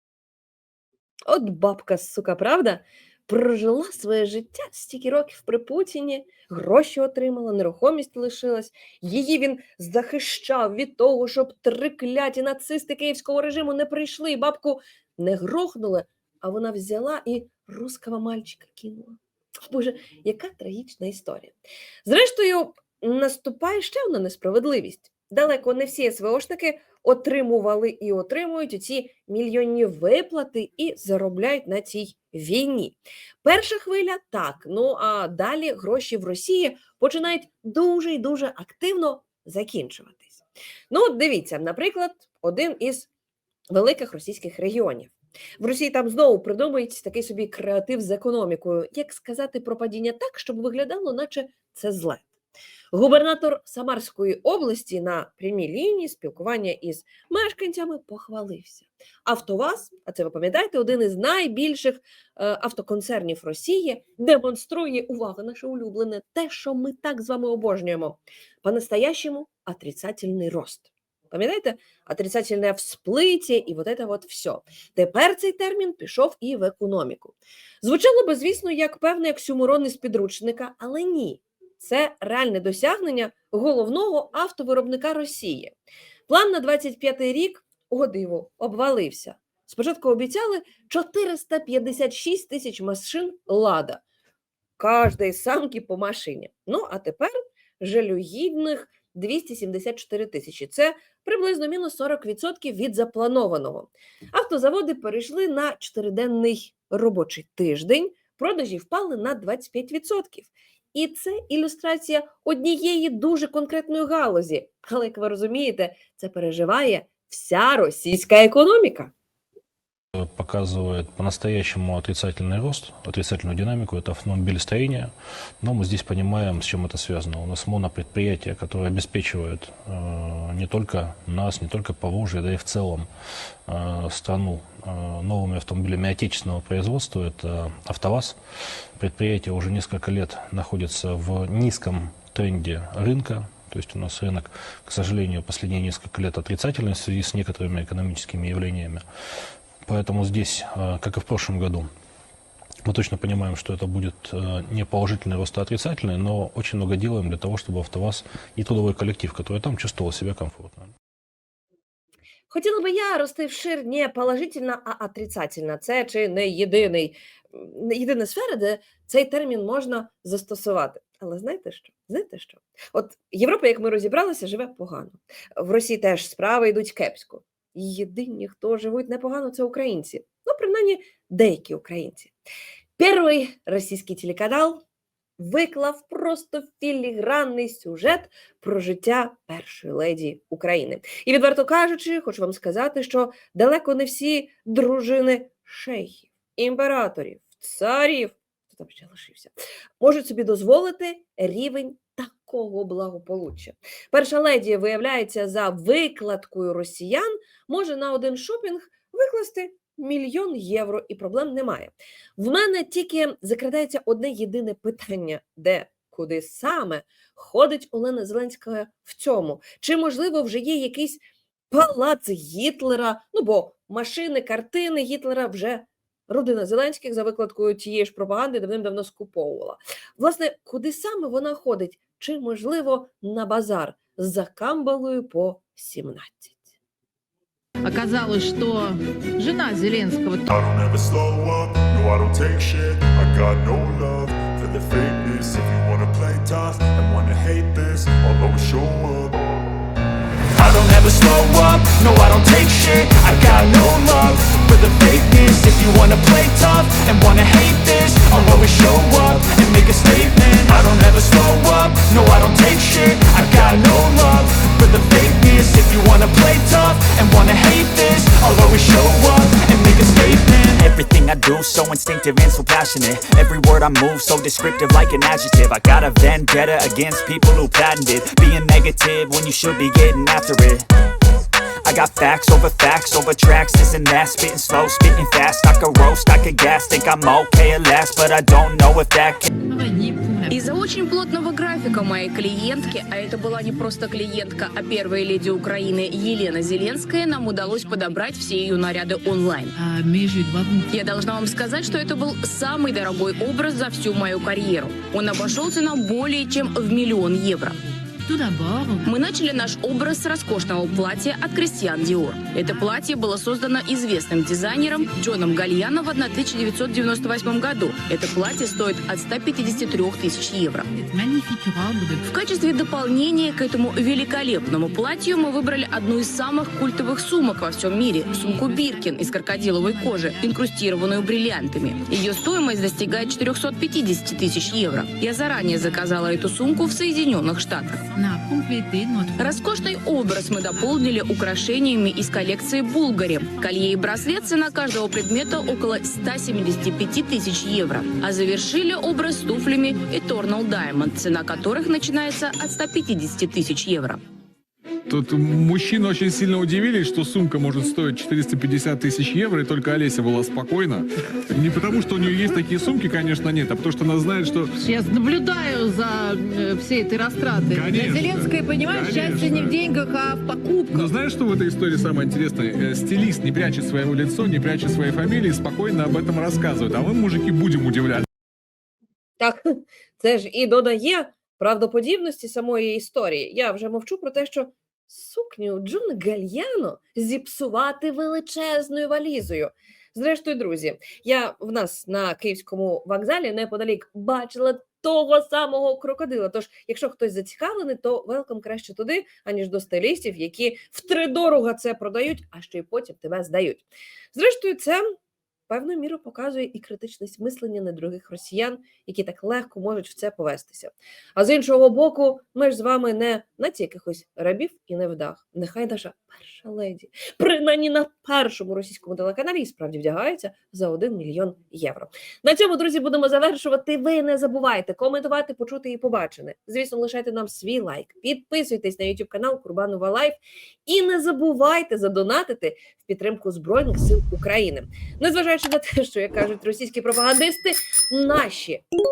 От бабка, сука, правда? Прожила своє життя стільки років при Путіні, гроші отримала, нерухомість лишилась. Її він захищав від того, щоб трикляті нацисти київського режиму не прийшли і бабку не грохнули а вона взяла і руского мальчика кинула. Боже, яка трагічна історія. Зрештою, наступає ще одна несправедливість. Далеко не всі СВОшники отримували і отримують ці мільйонні виплати і заробляють на цій війні. Перша хвиля так. Ну а далі гроші в Росії починають дуже і дуже активно закінчуватись. Ну, дивіться, наприклад, один із великих російських регіонів. В Росії там знову придумують такий собі креатив з економікою, як сказати про падіння так, щоб виглядало, наче це зле. Губернатор Самарської області на прямій лінії спілкування із мешканцями похвалився. Автоваз, а це ви пам'ятаєте, один із найбільших е, автоконцернів Росії, демонструє увага, наше улюблене, те, що ми так з вами обожнюємо. По-настоящему отрицательний рост. Пам'ятаєте? Отрицательне всплиття і вот это вот все. Тепер цей термін пішов і в економіку. Звучало би, звісно, як певний оксюморон із підручника, але ні. Це реальне досягнення головного автовиробника Росії. План на 25-й рік, о диво, обвалився. Спочатку обіцяли 456 тисяч машин «Лада». Кожної самки по машині. Ну, а тепер жалюгідних 274 тисячі. Це приблизно мінус 40% від запланованого. Автозаводи перейшли на чотириденний робочий тиждень, продажі впали на 25%. І це ілюстрація однієї дуже конкретної галузі. Але, як ви розумієте, це переживає вся російська економіка. Показывает по-настоящему отрицательный рост, отрицательную динамику. Это автомобилестроение. Но мы здесь понимаем, с чем это связано. У нас монопредприятия, которые обеспечивают э, не только нас, не только Поволжье, да и в целом э, страну э, новыми автомобилями отечественного производства. Это АвтоВАЗ. Предприятие уже несколько лет находится в низком тренде рынка. То есть у нас рынок, к сожалению, последние несколько лет отрицательный в связи с некоторыми экономическими явлениями. Поэтому здесь, э, как и в прошлом году, мы точно понимаем, что это будет э, не положительный рост, а отрицательный, но очень много делаем для того, чтобы АвтоВАЗ и трудовой коллектив, который там, чувствовал себя комфортно. Хотіла би я рости вшир не положительно, а отрицательно. Це чи не єдиний єдина сфера, де цей термін можна застосувати. Але знаєте що? Знаєте що? От Європа, як ми розібралися, живе погано. В Росії теж справи йдуть кепсько. Єдині, хто живуть непогано, це українці. Ну, принаймні, деякі українці. Перший російський телеканал виклав просто філігранний сюжет про життя першої леді України. І відверто кажучи, хочу вам сказати, що далеко не всі дружини шейхів, імператорів, царів там ще лишився, можуть собі дозволити рівень такого благополуччя. Перша леді, виявляється, за викладкою росіян може на один шопінг викласти мільйон євро, і проблем немає. В мене тільки закрадається одне єдине питання: де, куди саме ходить Олена Зеленська в цьому? Чи можливо вже є якийсь палац Гітлера? Ну бо машини, картини Гітлера вже родина Зеленських за викладкою тієї ж пропаганди давним-давно скуповувала. Власне, куди саме вона ходить? Чи можливо на базар за камбалою по 17? Оказалось, что жена Зеленского I don't ever slow up, no I don't take shit. I got no love for the fakeness If you wanna play tough and wanna hate this I'll always show up and make a statement. I don't ever slow up, no I don't take shit. I got no love for the fakeness. If you wanna play tough and wanna hate this I'll always show up and make a statement. Everything I do so instinctive and so passionate. Every word I move so descriptive like an adjective. I got a vendetta against people who patented Being negative when you should be getting after it. I got facts over facts over tracks. This and that, spitting slow, spitting fast. I could roast, I could gas, think I'm okay at last But I don't know if that can Из-за очень плотного графика моей клиентки, а это была не просто клиентка, а первая леди Украины Елена Зеленская, нам удалось подобрать все ее наряды онлайн. Я должна вам сказать, что это был самый дорогой образ за всю мою карьеру. Он обошелся нам более чем в миллион евро. Мы начали наш образ с роскошного платья от Кристиан Диор. Это платье было создано известным дизайнером Джоном Гальяно в 1998 году. Это платье стоит от 153 тысяч евро. В качестве дополнения к этому великолепному платью мы выбрали одну из самых культовых сумок во всем мире – сумку Биркин из крокодиловой кожи, инкрустированную бриллиантами. Ее стоимость достигает 450 тысяч евро. Я заранее заказала эту сумку в Соединенных Штатах. Роскошный образ мы дополнили украшениями из коллекции «Булгари». Колье и браслет цена каждого предмета около 175 тысяч евро. А завершили образ туфлями Eternal Diamond, цена которых начинается от 150 тысяч евро. Тут мужчины очень сильно удивились, что сумка может стоить 450 тысяч евро, и только Олеся была спокойна. Не потому, что у нее есть такие сумки, конечно, нет, а потому что она знает, что... Я наблюдаю за э, всей этой растратой. Конечно. Для Зеленской, понимаешь, счастье не в деньгах, а в покупках. Но знаешь, что в этой истории самое интересное? Э, стилист не прячет своего лицо, не прячет своей фамилии, спокойно об этом рассказывает. А мы, мужики, будем удивляться. Так, це ж і додає правдоподібності самої історії. Я вже мовчу про те, що сукню Джона Гальяно зіпсувати величезною валізою. Зрештою, друзі, я в нас на київському вокзалі неподалік бачила того самого крокодила. Тож, якщо хтось зацікавлений, то велкам краще туди, аніж до стилістів, які втридорога це продають, а ще й потім тебе здають. Зрештою, це певною мірою показує і критичність мислення недругих росіян, які так легко можуть в це повестися. А з іншого боку, ми ж з вами не наці якихось рабів і невдах. Нехай наша перша леді, принаймні на першому російському телеканалі, справді вдягається за 1 мільйон євро. На цьому, друзі, будемо завершувати. Ви не забувайте коментувати, почути і побачене. Звісно, лишайте нам свій лайк, підписуйтесь на YouTube канал Курбанова Лайф і не забувайте задонатити в підтримку Збройних сил України. Незважаючи на те, що як кажуть російські пропагандисти, наші